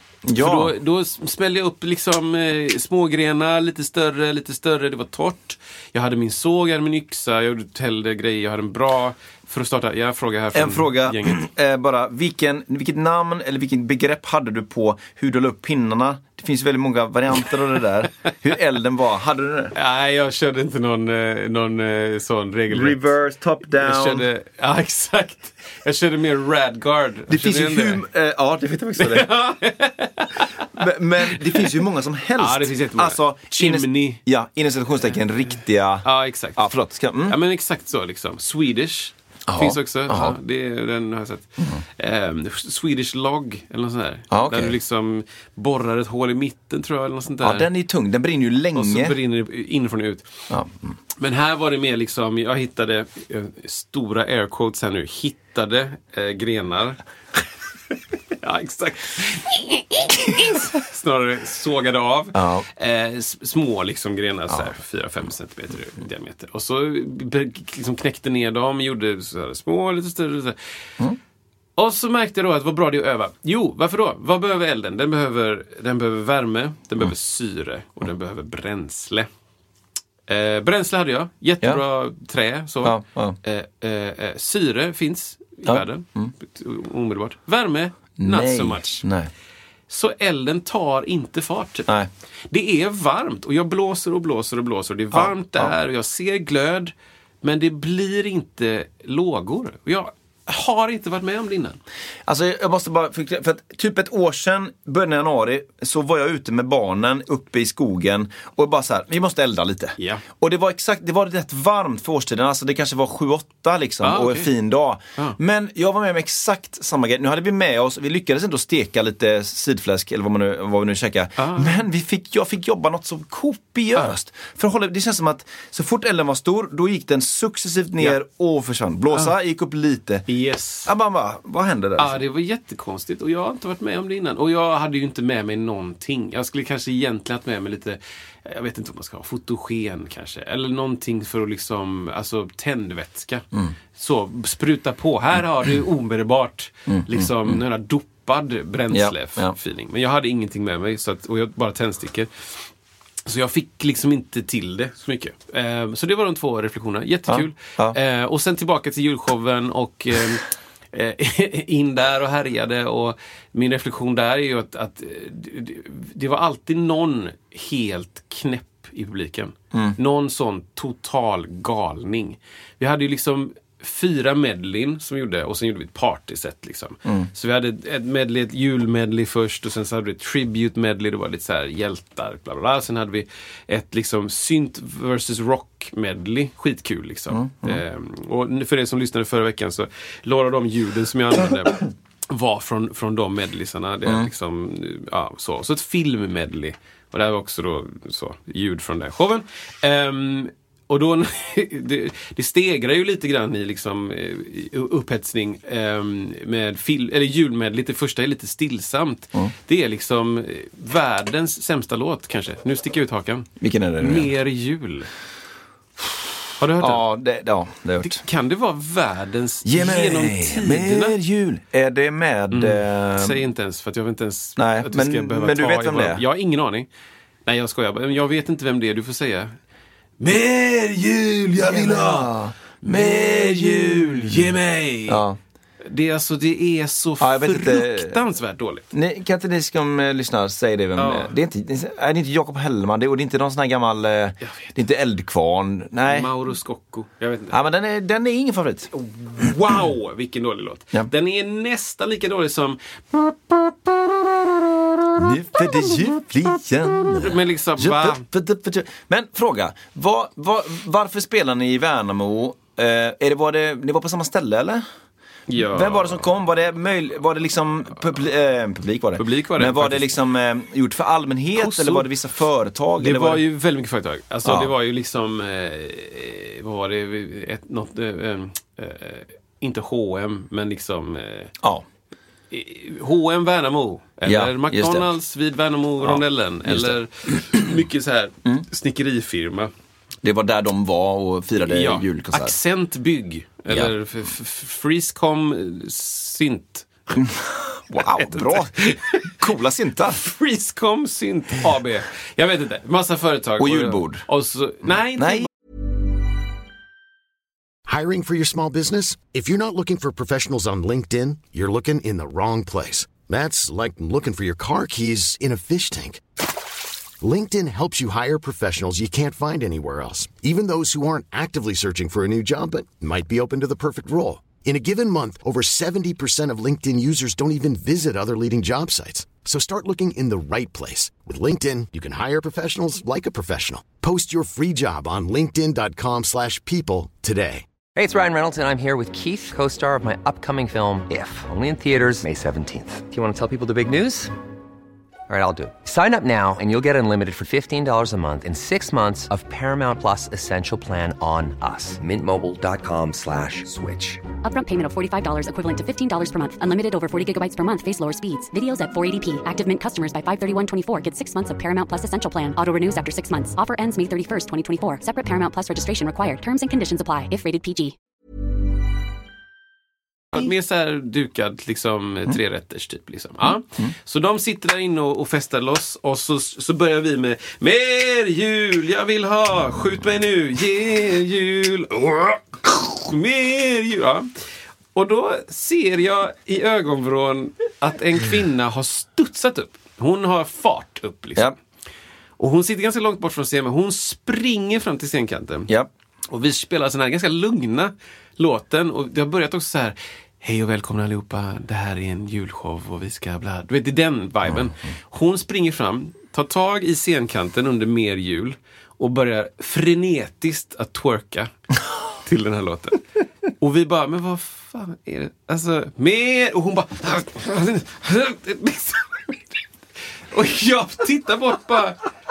Ja. För då, då smällde jag upp liksom eh, smågrenar, lite större, lite större. Det var torrt. Jag hade min såg, jag hade min yxa, jag tällde grejer, jag hade en bra... För att starta, jag frågar här från En fråga, gänget. eh, bara, vilken, vilket namn eller vilket begrepp hade du på hur du la upp pinnarna? Det finns väldigt många varianter av det där. Hur elden var, hade du det? Nej, jag körde inte någon, eh, någon eh, sån regelrätt. Reverse, top down. Jag körde, ja exakt. Jag körde mer radguard. det finns ju hur, eh, ja det vet jag också det. men, men det finns ju många som helst. Ja, det finns jättemånga. Alltså, Chimney. Ines, ja, inom citationstecken riktiga. Ja, exakt. Ja, förlåt. Ska, mm. Ja, men exakt så liksom. Swedish. Jaha. Finns också. Ja, det, den har jag sett. Ehm, Swedish log, eller något sånt där. Ja, okej. Där du liksom borrar ett hål i mitten tror jag, eller något sånt där. ja, den är tung. Den brinner ju länge. och så brinner det inifrån och ut. ja. mm. Men här var det mer liksom, jag hittade, eh, stora air quotes här nu, hittade eh, grenar. ja, exakt. Snarare sågade av. Ja. Eh, små liksom grenar, här, 4-5 centimeter i diameter. Och så liksom knäckte ner dem, gjorde så här, små, lite större. Så. Mm. Och så märkte jag då att vad bra det är att öva. Jo, varför då? Vad behöver elden? Den behöver, den behöver värme, den Mm. behöver syre och den behöver bränsle. Eh, bränsle hade jag. Jättebra trä. Så. Ja, ja. Eh, eh, eh, syre finns i Ja. världen. Omedelbart. Värme, not Nej. so much. Nej. Så elden tar inte fart. Nej. Det är varmt och jag blåser och blåser och blåser. Och det är varmt ja. där och jag ser glöd. Men det blir inte lågor. Jag har inte varit med om det innan. Alltså jag måste bara, för, för att typ ett år sedan, början av januari, så var jag ute med barnen uppe i skogen och bara så här, vi måste elda lite. Ja. Och det var exakt, det var rätt varmt för årstiden, alltså det kanske var 7-8 liksom Ah, och en okej. fin dag. Ah. Men jag var med om exakt samma grej. Nu hade vi med oss, vi lyckades ändå steka lite sidfläsk eller vad, man nu, vad vi nu käkade. Ah. Men vi fick, jag fick jobba något så kopiöst. För hålla, det känns som att så fort elden var stor, då gick den successivt ner och försvann. Blåsa gick upp lite. Yes. Jag bara, bara, vad hände där? Ja, det var jättekonstigt och jag har inte varit med om det innan. Och jag hade ju inte med mig någonting. Jag skulle kanske egentligen haft med mig lite, jag vet inte om man ska ha, fotogen kanske. Eller någonting för att liksom, alltså tändvätska. Mm. Så, spruta på. Här har du omedelbart liksom mm, här dopad Ja, ja. bränsle-feeling. Men jag hade ingenting med mig så att, och jag bara tändstickor. Så jag fick liksom inte till det så mycket. Eh, så det var de två reflektionerna. Jättekul. Ja, ja. Eh, och sen tillbaka till julshowen och ehm, eh, in där och härjade. Och min reflektion där är ju att, att eh, det, var alltid någon helt knäpp i publiken. Någon sån total galning. Vi hade ju liksom fyra medlin som vi gjorde och sen gjorde vi ett partyset. Liksom. Så vi hade ett- medley, ett julmedley först och sen så hade vi ett tribute medley. Det var lite så här hjältar. Bla bla bla. Sen hade vi ett liksom synt versus rock medley. Skitkul liksom. Ehm, och nu för er som lyssnade förra veckan så några av de ljuden som jag använde var från, från de medleysarna. Det är liksom, ja, så. så ett filmmedley. Och det här var också då så, ljud från den showen. Ehm, och då, det, det stegrar ju lite grann i liksom eh, upphetsning ehm, med fil, eller julmedley. Det första är lite stillsamt. Det är liksom eh, världens sämsta låt kanske. Nu sticker jag ut hakan. Vilken är det nu? Mer jul. Har du hört den? Ja, det, ja, det har jag hört. Kan det vara världens Ge genom mig tiderna? mer jul. Är det med... eh, Säg inte ens, för jag vet inte ens Nej, att vi men- ska behöva men du ta vet vem det är? Jag har ingen aning. Nej, jag skojar. Jag vet inte vem det är, du får säga. Mer jul jag vill ha! Mer jul! Ge mig! Ja. Det, är alltså, det är så Ja, vet inte. fruktansvärt dåligt. Nej, kan inte ni som eh, lyssnar säga det vem Ja. det är? Det är inte, det är, inte Jakob Hellman det, och det är inte någon sån här gammal, eh, det är inte Eldkvarn. Nej. Mauro Scocco. Jag vet inte. Ja, men den är, den är ingen favorit. Wow, vilken dålig låt. Ja. Den är nästan lika dålig som... Nu för det julflian. Men liksom, va? Men fråga, var, var, varför spelar ni i Värnamo? Eh, är det, var det, ni var på samma ställe eller? Ja. Vem var det som kom? Var det, möj, var det liksom publi, eh, publik? var det? Publik var det, Men var det faktiskt. liksom eh, gjort för allmänhet Kossor. eller var det vissa företag? Det eller var det... ju väldigt mycket företag. Alltså Ja. det var ju liksom, eh, vad var det, ett, något, eh, eh, inte H&M men liksom eh, Ja. H&M Värnamo. Eller Ja, det. McDonalds vid Värnamo-rondellen. det. eller mycket så här snickerifirma. Det var där de var och firade Ja. julkonsert. Accent Bygg. Eller f- f- Freescom Synt. Wow, bra! Coola syntar. Freescom Synt AB. Jag vet inte. Massa företag. Och julbord. Och så, nej, inte Nej. Hiring for your small business? If you're not looking for professionals on LinkedIn, you're looking in the wrong place. That's like looking for your car keys in a fish tank. LinkedIn helps you hire professionals you can't find anywhere else, even those who aren't actively searching for a new job but might be open to the perfect role. In a given month, over 70% of LinkedIn users don't even visit other leading job sites. So start looking in the right place. With LinkedIn, you can hire professionals like a professional. Post your free job on linkedin.com/people slash people today. Hey, it's Ryan Reynolds, and I'm here with Keith, co star of my upcoming film, If, only in theaters, May 17th. Do you want to tell people the big news? All right, I'll do it. Sign up now and you'll get unlimited for $15 a month and six months of Paramount Plus Essential Plan on us. Mintmobile.com slash switch. Upfront payment of $45 equivalent to $15 per month. Unlimited over 40 gigabytes per month. Face lower speeds. Videos at 480p. Active Mint customers by 531.24 get six months of Paramount Plus Essential Plan. Auto renews after six months. Offer ends May 31st, 2024. Separate Paramount Plus registration required. Terms and conditions apply if rated PG. Mer så här dukad, liksom Mm. trerätters typ. Liksom. Ja. Så de sitter där inne och, och festar loss och så, så börjar vi med Mer jul, jag vill ha, skjut mig nu, ge jul, mer jul. Ja. Och då ser jag i ögonvrån att en kvinna har studsat upp. Hon har fart upp. Liksom. Ja. Och hon sitter ganska långt bort från scenen, men hon springer fram till scenkanten. Ja. Och vi spelar den här ganska lugna låten och det har börjat också så här Hej och välkomna allihopa, det här är en julshow och vi ska bla... Du vet, det är den viben. Hon springer fram, tar tag i scenkanten under mer jul och börjar frenetiskt att twerka till den här låten. Och vi bara, men vad fan är det? Alltså, mer! Och hon bara... Och jag tittar bort bara,